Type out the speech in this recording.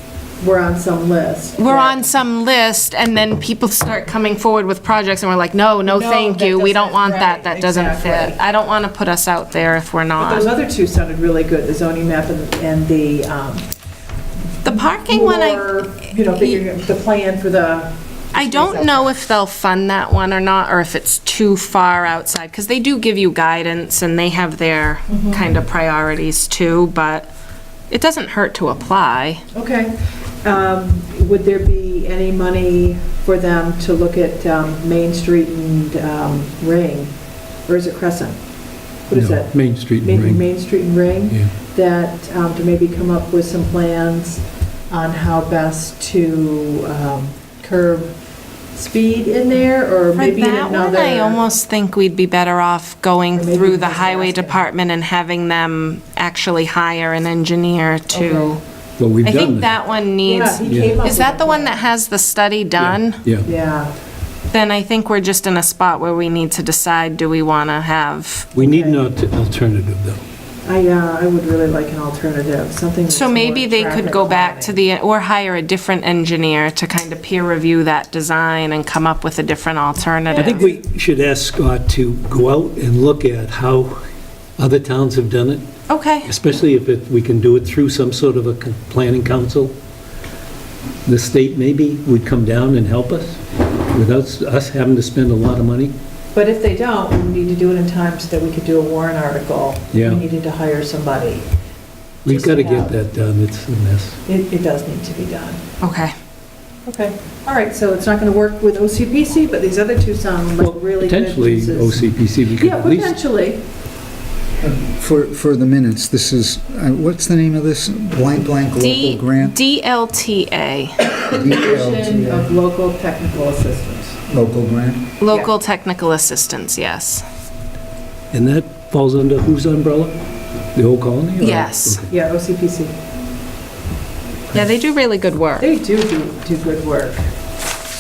We're on some list. we're on some list and then people start coming forward with projects and we're like, no, no, No, thank that you. We don't doesn't- want right, that. That doesn't fit. exactly. I don't want to put us out there if we're But Those not. other two sounded really good, the zoning map and and the, um, The parking one, I, more, you know, figuring out the plan for the, I don't know if they'll fund that one or not, or if it's too far outside, because they do give you guidance and they have their Mm-hmm. kind of priorities too, but it doesn't hurt to apply. okay. Um, Would there be any money for them to look at um, Main Street and um, Ring? Or is it Crescent? What is No, that? Main Street and Main Ring. Main Street and Ring? Yeah. that, um, to maybe come up with some plans on how best to um, curb speed in there, or For maybe in that one, another. I almost think we'd be better off going Or maybe through we the just highway ask them. department and having them actually hire an engineer to, Okay. Well, we've I think done that one Yeah, needs, he came up with is that the a one plan. that has the study done? Yeah. Yeah, Then I think we're just in a spot where we need to decide, do we want to have, We need an Okay. alt- alternative, though. I, uh, I would really like an alternative, something. so that's maybe more they could traffic go back to calming. the, or hire a different engineer to kind of peer review that design and come up with a different I alternative. think we should ask Scott to go out and look at how other towns have done it, Okay, especially if it- we can do it through some sort of a con- planning council. The state maybe would come down and help us without s- us having to spend a lot of money. But if they don't, we need to do it in time so that we could do a warrant article. Yeah. We needed to hire somebody. We've Just got to get about. that done, it's a mess. It, it does need to be done. okay. Okay, all right, so it's not going to work with OCPC, but these other two sound like Well, really good Potentially pieces. OCPC, we could Yeah, at least, potentially. For, for the minutes, this is, uh, what's the name of this? Blank, blank, D, local grant? DLTA, Division of Local Technical Assistance. Local grant? Local Technical Assistance, yes. and that falls under whose umbrella? The whole colony? or- Yes. Okay. Yeah, OCPC. Yeah, they do really good work. They do do, do good work.